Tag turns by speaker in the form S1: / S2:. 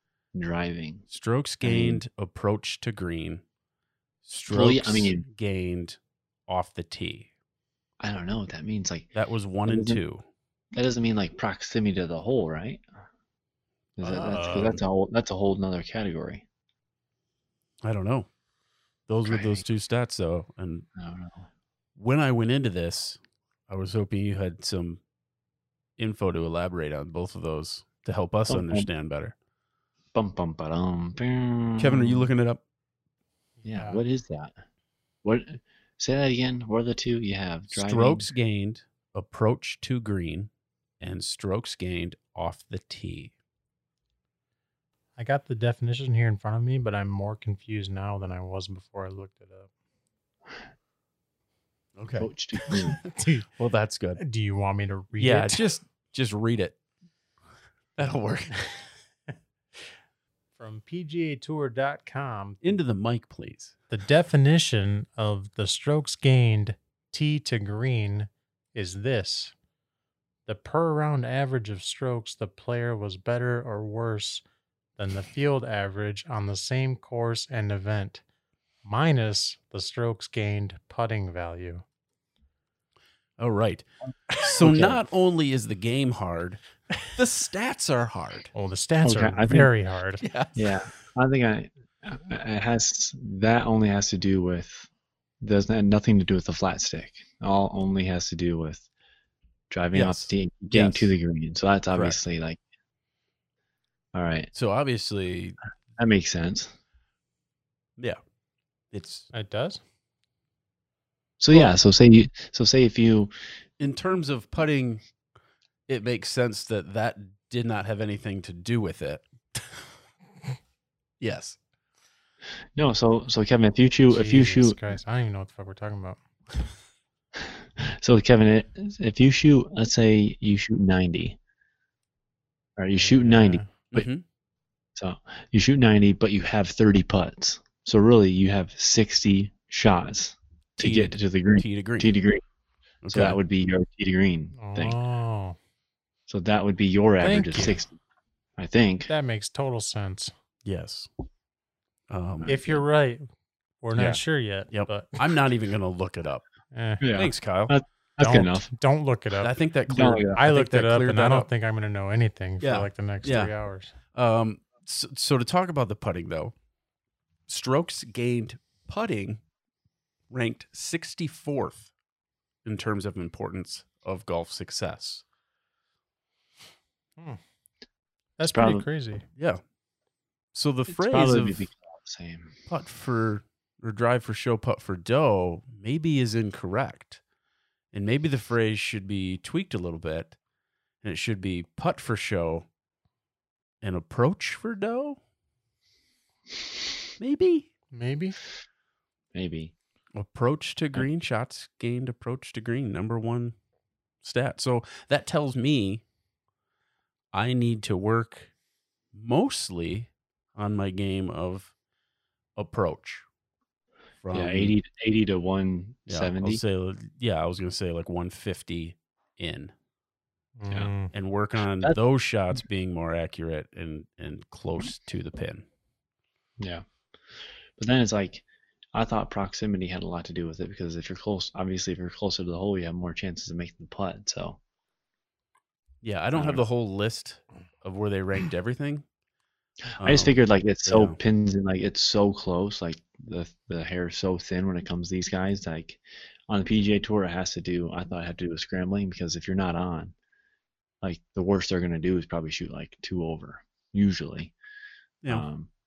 S1: driving.
S2: Strokes
S1: I mean-
S2: gained, approach to green.
S1: Well, yeah, I
S2: Strokes
S1: mean-
S2: gained off the tee.
S1: I don't know what that means. Like
S2: That was one and
S1: Mhm.
S2: two.
S1: that doesn't mean like proximity to the hole, right? Is that, that's, 'cause that's a
S2: Um,
S1: whole that's a whole nother category.
S2: I don't know. Those were those
S1: Right.
S2: two stats, though. And
S1: I don't know.
S2: when I went into this, I was hoping you had some info to elaborate on both of those to help us
S1: Okay.
S2: understand better.
S1: Bum bum ba dum. Mm-hmm.
S2: Kevin, are you looking it up?
S1: Yeah.
S3: Yeah.
S1: What is that? What? Say that again. What are the two you have? Driving-
S2: Strokes gained, approach to green, and strokes gained off the tee.
S3: I got the definition here in front of me, but I'm more confused now than I was before I looked it up.
S2: Okay.
S1: Coach to green.
S3: do,
S2: Well, that's good.
S3: do you want me to read
S2: yeah,
S3: it
S2: just just read it. That'll work.
S3: from PGAtour.com?
S2: Into the mic, please.
S3: The definition of the strokes gained tee to green is this the per round average of strokes the player was better or worse than the field average on the same course and event, minus the strokes gained putting value.
S2: All right. So
S1: Okay.
S2: not only is the game hard, the stats are hard.
S3: Oh, the stats
S1: Okay,
S3: are
S1: I think-
S3: very hard.
S2: Yeah.
S1: yeah. I think I. It has that only has to do with does not nothing to do with the flat stick. All only has to do with driving off
S2: Yes.
S1: the tee, getting to
S2: Yes.
S1: the green. So that's obviously like. All right,
S2: So obviously,
S1: that makes sense.
S2: yeah, it's
S3: It does?
S1: So yeah, so say you, so say if you,
S2: in terms of putting, it makes sense that that did not have anything to do with it. yes.
S1: no, so so Kevin, if you shoot, if you
S3: Jesus
S1: shoot,
S3: Christ, I don't even know what the fuck we're talking about.
S1: so Kevin, it- if you shoot, let's say you shoot 90, or you shoot 90,
S3: Yeah.
S1: But-
S2: Mhm.
S1: so you shoot 90, but you have 30 putts. So really, you have 60 shots to
S2: Tee
S1: get to the green,
S2: T to green.
S1: tee to green.
S2: Okay.
S1: So that would be your tee to green thing.
S3: Oh,
S1: So that would be your average
S3: Thank
S1: of
S3: you.
S1: 60, I think.
S3: that makes total sense.
S2: yes. Um,
S3: If you're right, we're not
S2: Yeah.
S3: sure yet.
S2: Yep.
S3: But
S2: I'm not even going to look it up.
S3: eh,
S1: Yeah,
S2: Thanks, Kyle.
S1: Uh, that's good
S3: don't-
S1: enough.
S3: Don't look it up.
S2: I think that
S1: Don't
S2: cleared.
S1: look it up.
S2: I
S3: I
S2: think
S3: looked
S2: that
S3: it up,
S2: cleared
S3: and
S2: that
S3: I don't
S2: up.
S3: think I'm going to know anything
S2: Yeah.
S3: for like the next
S2: Yeah.
S3: three hours.
S2: Um, so, so to talk about the putting though, strokes gained putting ranked 64th in terms of importance of golf success.
S3: That's
S1: Probably-
S3: pretty crazy.
S2: Yeah. So the
S1: It's
S2: phrase
S1: probably
S2: of
S1: because it's the same.
S2: putt for or drive for show, putt for dough maybe is incorrect. And maybe the phrase should be tweaked a little bit and it should be putt for show and approach for dough. Maybe.
S3: Maybe.
S1: Maybe.
S2: approach to green shots gained approach to green number one stat so that tells me i need to work mostly on my game of approach from
S1: yeah, 80, 80 to
S2: yeah, I'll
S1: 170.
S2: say, yeah i was gonna say like 150 in
S1: Yeah.
S3: Mm.
S2: and work on
S1: That's- Mm-hmm.
S2: those shots being more accurate and and close to the pin
S1: Yeah. But then it's like, I thought proximity had a lot to do with it because if you're close, obviously, if you're closer to the hole, you have more chances of making the putt. So,
S2: yeah i don't
S1: Mm-hmm.
S2: have the whole list of where they ranked everything
S1: I just
S2: Um,
S1: figured like it's so
S2: yeah.
S1: pins and like it's so close, like the the hair is so thin when it comes to these guys. Like on the PGA Tour, it has to do. I thought it had to do with scrambling because if you're not on, like the worst they're gonna do is probably shoot like two over usually.
S2: yeah
S1: Um,